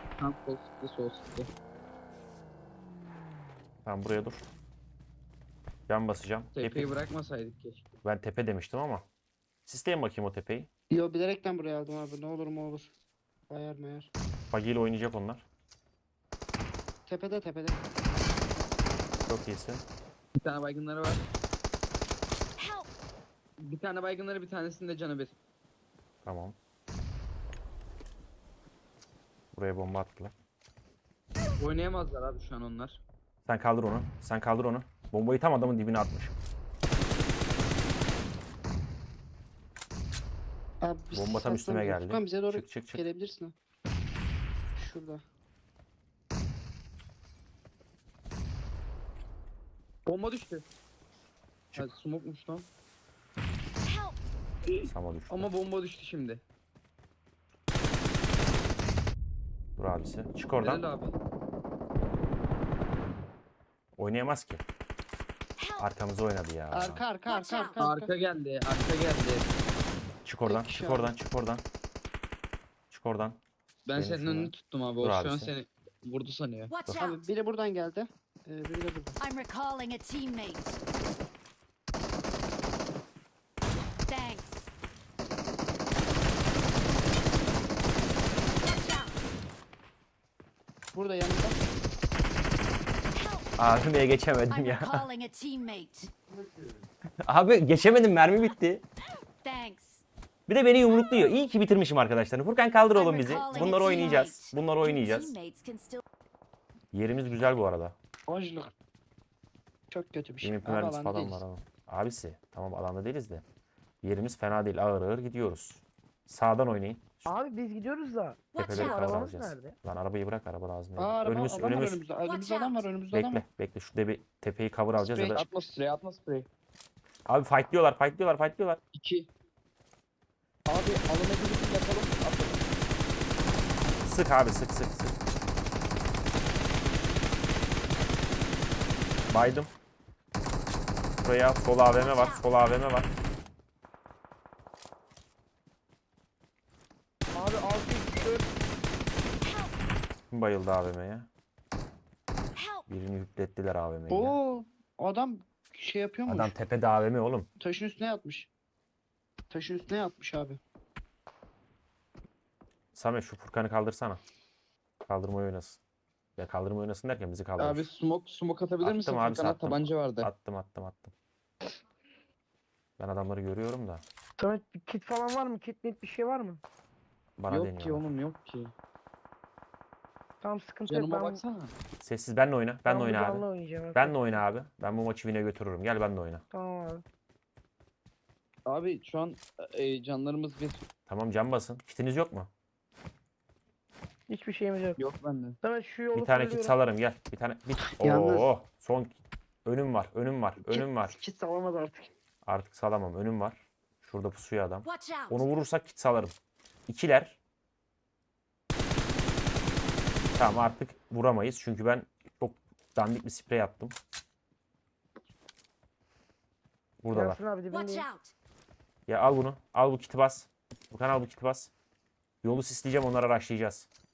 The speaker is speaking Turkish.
Tam sol sıktı sol sıktı. Tamam buraya dur. Ben basacağım. Tepeyi Tepe- bırakmasaydık keşke. Ben tepe demiştim ama. Sisteyim bakayım o tepeyi. Yo bilerekten buraya aldım abi. Ne olur mu olur. Bayar mayar. Buggy ile oynayacak onlar. Tepede tepede. Çok iyisin. Bir tane baygınları var. Bir tane baygınları bir tanesinde canı bir. Tamam. Buraya bomba attılar. Oynayamazlar abi şu an onlar. Sen kaldır onu. Sen kaldır onu. Bombayı tam adamın dibine atmış. Abi biz Bomba tam üstüme saklanıyoruz. geldi. Furkan bize doğru Çık çık çık. gelebilirsin ha. Şurada. Bomba düştü. Çık. Ha, smoke'muş lan. Help! Sama düştü. Ama bomba düştü şimdi. Dur abisi. Çık oradan. Helal abi. Oynayamaz ki. Arkamıza oynadı ya. Arka arka arka arka. Arka geldi, arka geldi. Çık oradan. Tek Çık kişi oradan. Çık oradan. Çık oradan. Ben Benim senin şundan. önünü tuttum abi. Dur O şu an sen. seni vurdu sanıyor. Watch Abi biri buradan geldi. Ee, biri de buradan. I'm recalling a teammate. Thanks. Watch out! Burada yanında. Abimeye geçemedim I'm ya. Abi geçemedim mermi bitti. Bir de beni yumrukluyor. İyi ki bitirmişim arkadaşlar. Furkan kaldır oğlum bizi. Bunları oynayacağız. Bunları oynayacağız. Yerimiz güzel bu arada. Ojluk. Çok kötü bir şey. Benim falan var ama. Abisi tamam alanda değiliz de. Yerimiz fena değil. Ağır ağır gidiyoruz. Sağdan oynayın. Abi biz gidiyoruz da. Watch tepeleri out! Arabamız alacağız. nerede? Lan arabayı bırak araba lazım. değil. Aa araba, önümüz adam var önümüz. önümüzde. Önümüzde Watch adam var önümüzde adam Bekle var. bekle. Şurada bir tepeyi cover alacağız ya Sprey da. Atma sprey, atma sprey. Abi fightlıyorlar fightlıyorlar fightlıyorlar. 2. Abi alınabilir yapalım. Atalım. Sık abi sık sık sık. Baydım. Buraya sol AVM var. Sol AVM var. Abi 6 4 Kim bayıldı AVM'ye? Birini yüklettiler AVM'yi. Oo adam şey yapıyormuş. Adam tepede AVM oğlum. Taşın üstüne yatmış. Taşın üstüne yatmış abi. Samet şu Furkan'ı kaldırsana. Kaldırmayı oynasın. Ya kaldırmayı oynasın derken bizi kaldırır. Abi smoke smoke atabilir misin? Attım abi, Furkan'a sattım. tabanca vardı. Attım attım attım. Ben adamları görüyorum da. Samet bir kit falan var mı? Kit net bir şey var mı? Bana yok ki deniyorlar. oğlum yok ki. Tamam sıkıntı yok. Canıma Ben, baksana. Sessiz benle oyna. ben Benle oyna abi. oynayacağım. Benle oyna abi. Ben bu maçı win'e götürürüm. Gel benle oyna. Tamam abi. Abi şu an e, canlarımız bir. Tamam can basın. Kitiniz yok mu? Hiçbir şeyimiz yok. Yok bende. Samet şu yolu Bir tane kit salarım gel. Bir tane. Bir... Yalnız- Oo, son önüm var. Önüm var. Önüm var. Kit salamaz artık. Artık salamam. Önüm var. Şurada pusuyor adam. Watch out. Onu vurursak kit salarım. İkiler. Tamam artık vuramayız. Çünkü ben çok dandik bir sprey attım. Buradalar. Abi Watch dibindeyim. out. Ya al bunu. Al bu kiti bas. Bukan al bu kiti bas. Yolu sisleyeceğim onlara araştıracağız.